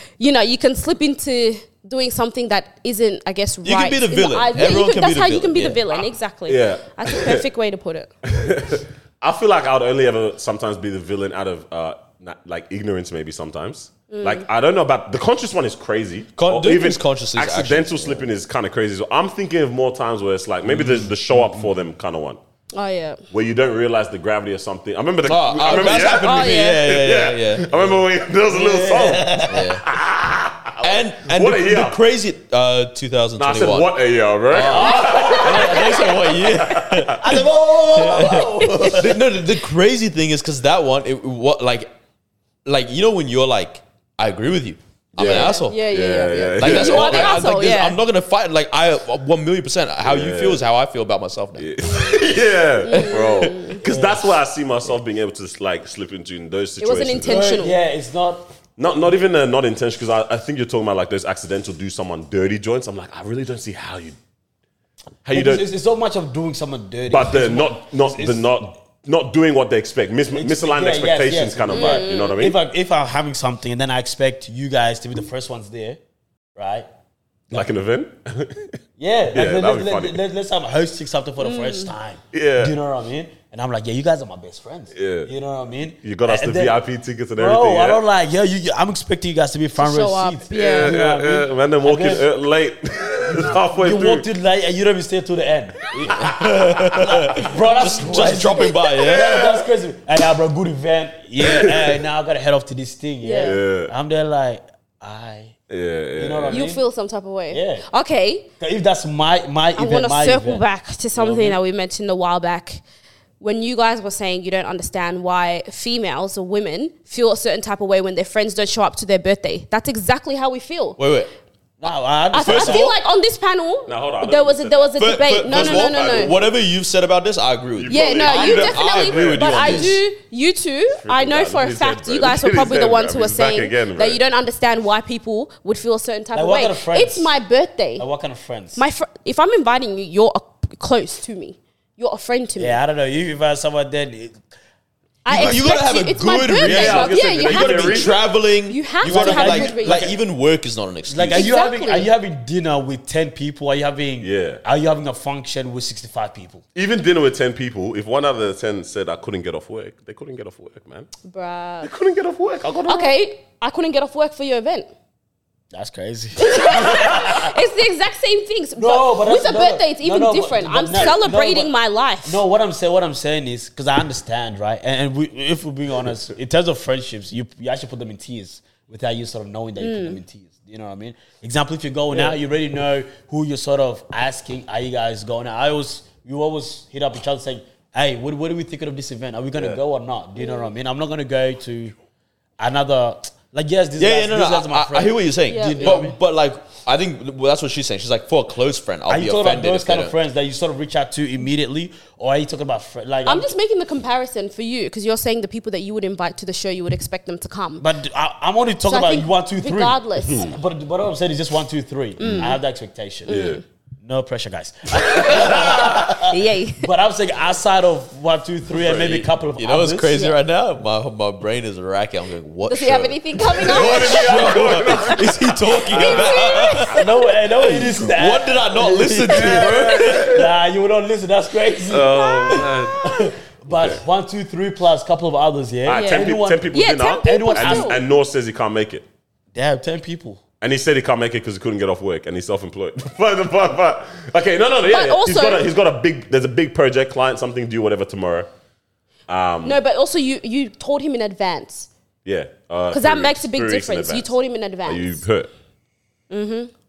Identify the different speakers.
Speaker 1: you know, you can slip into doing something that isn't, I guess, right.
Speaker 2: can be the
Speaker 1: in
Speaker 2: villain.
Speaker 1: eyes-
Speaker 2: Everyone
Speaker 1: you
Speaker 2: can be
Speaker 1: that's
Speaker 2: the
Speaker 1: how you can be the
Speaker 2: villain,
Speaker 1: villain. Exactly.
Speaker 3: Yeah.
Speaker 1: that's a perfect way to put it.
Speaker 3: I feel like I'd only ever sometimes be the villain out of uh, na- like ignorance, maybe sometimes.
Speaker 1: Mm.
Speaker 3: Like I don't know about the conscious one is crazy.
Speaker 2: Con-
Speaker 3: Or
Speaker 2: doing things consciously is
Speaker 3: accidental
Speaker 2: actually-
Speaker 3: slipping is kind of crazy. So I'm thinking of more times where it's like maybe the, the show up for them kind of one
Speaker 1: Oh yeah.
Speaker 3: where you don't realize the gravity of something. I remember the
Speaker 2: Oh,
Speaker 4: Ah,
Speaker 3: I
Speaker 2: uh,
Speaker 3: remember
Speaker 2: that's
Speaker 3: yeah.
Speaker 2: happened to
Speaker 1: Oh,
Speaker 2: me.
Speaker 1: yeah.
Speaker 2: Yeah, yeah, yeah, yeah.
Speaker 3: I remember when there was a little song.
Speaker 2: And and
Speaker 3: What a
Speaker 2: the,
Speaker 3: year.
Speaker 2: the crazy uh,
Speaker 3: Nah, I
Speaker 2: 2021.
Speaker 3: said what a year, bro.
Speaker 4: Ah.
Speaker 2: I said what year?
Speaker 4: I said, whoa, whoa, whoa, whoa, whoa.
Speaker 2: The- no, the, the crazy thing is because that one, it, what like, like you know when you're like, I agree with you. I'm an
Speaker 3: Yeah.
Speaker 2: asshole.
Speaker 1: Yeah, yeah, yeah.
Speaker 3: Yeah, yeah,
Speaker 2: Like that's
Speaker 1: You
Speaker 2: all.
Speaker 1: are the
Speaker 2: like, I- like,
Speaker 1: asshole,
Speaker 2: this-
Speaker 1: yeah.
Speaker 2: I'm not gonna fight. Like I, one million percent. How you feel is how I feel about myself now.
Speaker 3: yeah, bro. Because that's why I see myself being able to like slip into in those
Speaker 1: It wasn't
Speaker 3: situations.
Speaker 1: intentional.
Speaker 4: Yeah, it's not.
Speaker 3: Not not even uh, not intentional. Because I, I think you're talking about like those accidental do someone dirty joints. I'm like, I really don't see how you how you
Speaker 4: It's,
Speaker 3: don't.
Speaker 4: it's, it's not much of doing someone dirty.
Speaker 3: But the
Speaker 4: It's more-
Speaker 3: not not the
Speaker 4: it's-
Speaker 3: not not doing what they expect, mis- misaligned
Speaker 4: yeah, yes,
Speaker 3: expectations
Speaker 4: yes. Mm.
Speaker 3: kind of vibe. You know what I mean?
Speaker 4: if I if I'm having something and then I expect you guys to be the first ones there, right?
Speaker 3: like an event. Yeah,
Speaker 4: Yeah, like,
Speaker 3: that'd be
Speaker 4: let,
Speaker 3: funny.
Speaker 4: us I'm hosting something
Speaker 1: Mm.
Speaker 4: for the first time.
Speaker 3: Yeah.
Speaker 4: do you know what I mean? And I'm like, yeah, you guys are my best friends.
Speaker 3: Yeah.
Speaker 4: you know what I mean.
Speaker 3: you got us the
Speaker 4: And then-
Speaker 3: VIP tickets and
Speaker 4: Bro,
Speaker 3: everything.
Speaker 4: I
Speaker 3: yeah?
Speaker 4: don't like. Yeah, you, you- I'm expecting you guys to be front
Speaker 1: To show
Speaker 4: row
Speaker 1: up,
Speaker 4: seats.
Speaker 1: yeah.
Speaker 4: You know
Speaker 3: Yeah,
Speaker 4: what I mean?
Speaker 3: yeah, man, then walking
Speaker 4: And then-
Speaker 3: uh, late halfway
Speaker 4: You
Speaker 3: through.
Speaker 4: walked in late and you don't even stay till the end, bro. That's
Speaker 2: Just,
Speaker 4: crazy.
Speaker 2: just dropping by. Yeah.
Speaker 4: Yeah, that's crazy. And now, bro, good event. Yeah, hey, now I gotta head off to this thing. Yeah,
Speaker 3: Yeah.
Speaker 4: I'm there like, I.
Speaker 3: yeah, yeah.
Speaker 4: You know what I
Speaker 1: You
Speaker 4: mean?
Speaker 1: feel some type of way.
Speaker 4: Yeah.
Speaker 1: Okay.
Speaker 4: if that's my my
Speaker 1: I
Speaker 4: event,
Speaker 1: want to
Speaker 4: my
Speaker 1: circle
Speaker 4: event.
Speaker 1: back to something
Speaker 4: mean?
Speaker 1: that we mentioned a while back when you guys were saying you don't understand why females or women feel a certain type of way when their friends don't show up to their birthday. That's exactly how we feel.
Speaker 2: Wait, wait.
Speaker 4: No, I
Speaker 1: I,
Speaker 4: understand.
Speaker 1: I feel like on this panel,
Speaker 3: Now, hold on, I
Speaker 1: there
Speaker 3: don't
Speaker 1: was a,
Speaker 3: understand
Speaker 1: there was a
Speaker 2: But-
Speaker 1: debate.
Speaker 2: but
Speaker 1: no,
Speaker 2: first
Speaker 1: no,
Speaker 2: of
Speaker 1: no,
Speaker 2: all,
Speaker 1: no, no.
Speaker 2: Whatever you've said about this, I agree with you.
Speaker 1: yeah,
Speaker 3: Probably-
Speaker 1: no,
Speaker 3: I
Speaker 1: you
Speaker 3: don't- I
Speaker 1: definitely.
Speaker 2: agree with you
Speaker 1: but
Speaker 2: on
Speaker 1: I
Speaker 2: this.
Speaker 1: do. You too. I know
Speaker 3: Look
Speaker 1: for
Speaker 3: at
Speaker 1: a
Speaker 3: his
Speaker 1: fact
Speaker 3: head,
Speaker 1: you
Speaker 3: bro.
Speaker 1: guys were
Speaker 3: Look at his
Speaker 1: probably the
Speaker 3: head,
Speaker 1: ones
Speaker 3: bro.
Speaker 1: who were
Speaker 3: He's back
Speaker 1: saying
Speaker 3: again, bro.
Speaker 1: that you don't understand why people would feel a certain type
Speaker 4: Like,
Speaker 1: of
Speaker 4: what
Speaker 1: way.
Speaker 4: kind of friends?
Speaker 1: it's my birthday.
Speaker 4: Like, what kind of friends?
Speaker 1: My fr- if I'm inviting you, you're a- close to me. You're a friend to me.
Speaker 4: yeah, I don't know. You invite someone, then it-
Speaker 1: I
Speaker 2: you
Speaker 1: expect
Speaker 2: gotta have
Speaker 1: you-
Speaker 2: a
Speaker 1: it's my
Speaker 2: good
Speaker 1: birthday,
Speaker 3: Yeah, I
Speaker 2: reason.
Speaker 3: was
Speaker 1: Rob.
Speaker 3: gonna
Speaker 1: Yeah,
Speaker 3: say,
Speaker 1: you
Speaker 3: you
Speaker 1: have
Speaker 3: gotta
Speaker 1: to
Speaker 3: reason.
Speaker 2: traveling.
Speaker 1: You have
Speaker 4: to have
Speaker 2: like,
Speaker 4: good reason.
Speaker 2: like even work is not an excuse.
Speaker 4: Like, are you
Speaker 1: Exactly.
Speaker 4: having are you having dinner with ten people? Are you having
Speaker 3: Yeah.
Speaker 4: Are you having a function with sixty five people?
Speaker 3: Even dinner with 10 people, if one out of the 10 said I couldn't get off work, they couldn't get off work, man.
Speaker 1: Bruh.
Speaker 3: They couldn't get off work. I got off
Speaker 1: Okay, I couldn't get off work for your event.
Speaker 4: That's crazy.
Speaker 1: It's the exact same things.
Speaker 4: No, but
Speaker 1: with
Speaker 4: that's-
Speaker 1: a
Speaker 4: no, no.
Speaker 1: birthday, it's
Speaker 4: No,
Speaker 1: even
Speaker 4: no, but-
Speaker 1: different.
Speaker 4: but
Speaker 1: I'm
Speaker 4: no, no,
Speaker 1: celebrating
Speaker 4: but-
Speaker 1: my life.
Speaker 4: No, what I'm saying, what I'm saying is because I understand, right? And, and we, if we're being honest, in terms of friendships, you you actually put them in tears without you sort of knowing that you put them
Speaker 2: Hmm.
Speaker 4: in tears. You know what I mean? Example, if you're going out, you already know who you're sort of asking. Are you guys going out? I always you always hit up each other saying, "Hey, what, what are we thinking of this event? Are we gonna
Speaker 3: Yeah.
Speaker 4: go or not?" Do you know what I mean? I'm not gonna go to another like yes, this
Speaker 2: yeah, yeah,
Speaker 4: guy's,
Speaker 2: no, no.
Speaker 4: this guy's my
Speaker 2: I, I-
Speaker 4: friend.
Speaker 2: I hear what you're saying,
Speaker 1: Yeah, You know
Speaker 2: but
Speaker 4: what I mean?
Speaker 2: but like I think well, that's what she's saying. She's like for a close friend, I'll
Speaker 4: Are
Speaker 2: be
Speaker 4: you talking
Speaker 2: offended.
Speaker 4: about those
Speaker 2: if they
Speaker 4: kind of
Speaker 2: don't.
Speaker 4: friends that you sort of reach out to immediately, or are you talking about fri like
Speaker 1: I'm just making the comparison for you because you're saying the people that you would invite to the show, you would expect them to come.
Speaker 4: But I, I'm only talking
Speaker 1: So I
Speaker 4: about
Speaker 1: think
Speaker 4: one, two, three.
Speaker 1: regardless. Mm.
Speaker 4: but, but what I'm saying is just one, two, three. I have that expectation.
Speaker 3: Yeah.
Speaker 4: No pressure, guys.
Speaker 1: Yay.
Speaker 4: but I'm saying outside of one, two, three, and maybe a couple of
Speaker 2: You know what's
Speaker 4: others,
Speaker 2: crazy
Speaker 1: Yeah.
Speaker 2: right now? My my brain is racking. I'm going, what?
Speaker 1: Does he
Speaker 2: show?
Speaker 1: have anything coming up?
Speaker 2: What is he talking about?
Speaker 4: I know, I know it is that.
Speaker 2: What did I not listen to, bro?
Speaker 4: Nah, you would not listen. That's crazy.
Speaker 3: Oh, man.
Speaker 4: but one, two, three plus a couple of others, yeah?
Speaker 3: All
Speaker 2: Ah,
Speaker 3: right, 10, people
Speaker 4: Anyone-
Speaker 3: 10 people
Speaker 1: Yeah, 10
Speaker 3: dinner.
Speaker 1: people
Speaker 3: and,
Speaker 1: still.
Speaker 3: and Nor says he can't make it.
Speaker 4: Damn, 10 people.
Speaker 3: And he said he can't make it because he couldn't get off work and he's self-employed. but, but, but, okay, no, no, no. Yeah,
Speaker 1: But
Speaker 3: yeah. he's
Speaker 1: also-
Speaker 3: got a, he's got a big, there's a big project, client, something due, whatever, tomorrow.
Speaker 1: no, but also you you told him in advance
Speaker 3: Yeah. uh,
Speaker 1: because that makes a big difference. You told him in advance.
Speaker 3: You hurt.